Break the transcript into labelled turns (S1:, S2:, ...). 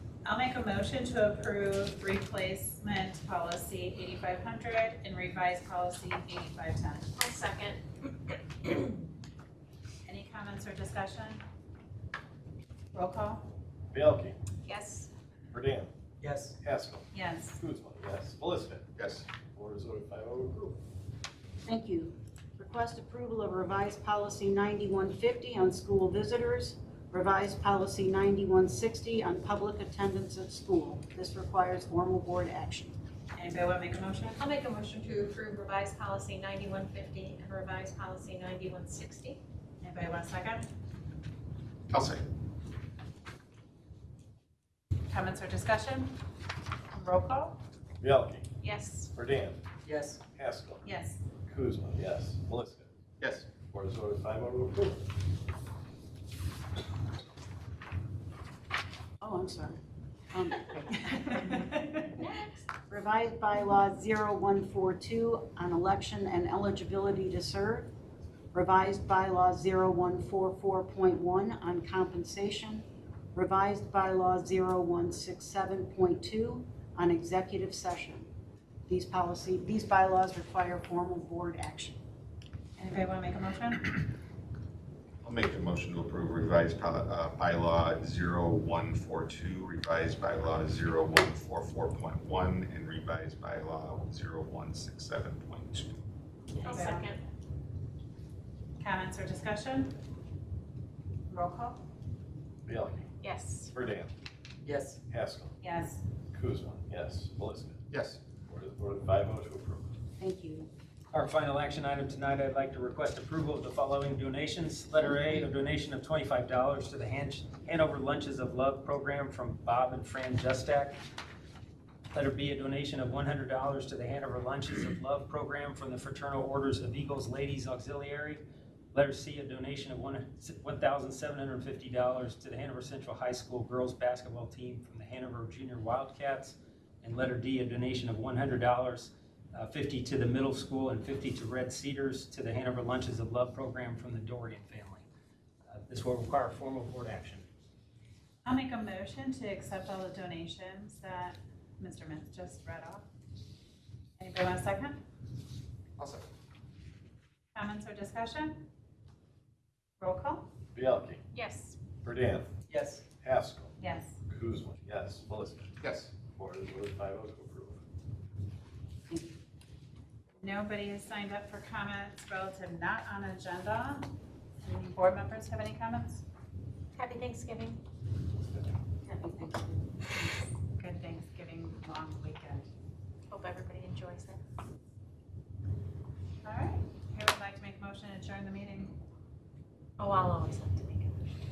S1: I'll make a motion to approve replacement policy eighty-five hundred and revised policy eighty-five ten.
S2: I'll second.
S1: Any comments or discussion? Roll call?
S3: Bielke,
S2: Yes.
S3: Burden,
S4: Yes.
S3: Haskell,
S1: Yes.
S3: Kuzma, yes. Melisfit,
S5: yes,
S3: board is voted five oh approve.
S6: Thank you. Request approval of revised policy 9150 on school visitors, revised policy 9160 on public attendance at school. This requires formal board action.
S1: Anybody want to make a motion?
S2: I'll make a motion to approve revised policy ninety-one fifty and revised policy ninety-one sixty.
S1: Anybody want a second?
S5: I'll second,
S1: Comments or discussion? Roll call?
S3: Bielke,
S2: Yes.
S3: Burden,
S4: Yes.
S3: Haskell,
S1: Yes.
S3: Kuzma, yes. Melisfit,
S5: yes,
S3: board is voted five oh approve.
S6: Oh, I'm sorry. Um, Revised bylaw 0142 on election and eligibility to serve. Revised bylaw 0144.1 on compensation. Revised bylaw 0167.2 on executive session. These policy, these bylaws require formal board action.
S1: Anybody want to make a motion?
S5: I'll make a motion to approve revised pol- uh, bylaw 0142, revised bylaw 0144.1, and revised bylaw 0167.2.
S2: I'll second.
S1: Comments or discussion? Roll call?
S3: Bielke,
S2: Yes.
S3: Burden,
S4: Yes.
S3: Haskell,
S1: Yes.
S3: Kuzma, yes. Melisfit,
S5: Yes,
S3: board is voted five oh to approve.
S6: Thank you.
S4: Our final action item tonight, I'd like to request approval of the following donations. Letter A, a donation of twenty-five dollars to the Han- Hanover Lunches of Love program from Bob and Fran Justak. Letter B, a donation of one hundred dollars to the Hanover Lunches of Love program from the Fraternal Orders of Eagles Ladies Auxiliary. Letter C, a donation of one thousand seven hundred and fifty dollars to the Hanover Central High School girls basketball team from the Hanover Junior Wildcats. And letter D, a donation of one hundred dollars uh, 50 to the middle school and 50 to Red Cedars to the Hanover Lunches of Love program from the Dorian family. Uh, This will require formal board action.
S1: I'll make a motion to accept all the donations that Mr. Mintz just read off. Anybody want a second?
S5: I'll second,
S1: Comments or discussion? Roll call?
S3: Bielke,
S2: Yes.
S3: Burden,
S4: Yes.
S3: Haskell,
S1: Yes.
S3: Kuzma, yes. Melisfit,
S5: yes.
S3: board is voted five oh to approve.
S1: Nobody has signed up for comments relative not on agenda. Any board members have any comments?
S2: Happy Thanksgiving.
S6: Happy Thanksgiving.
S1: Good Thanksgiving, long weekend.
S2: Hope everybody enjoys it.
S1: All right, who would like to make a motion to adjourn the meeting?
S2: Oh, I'll always have to make a motion.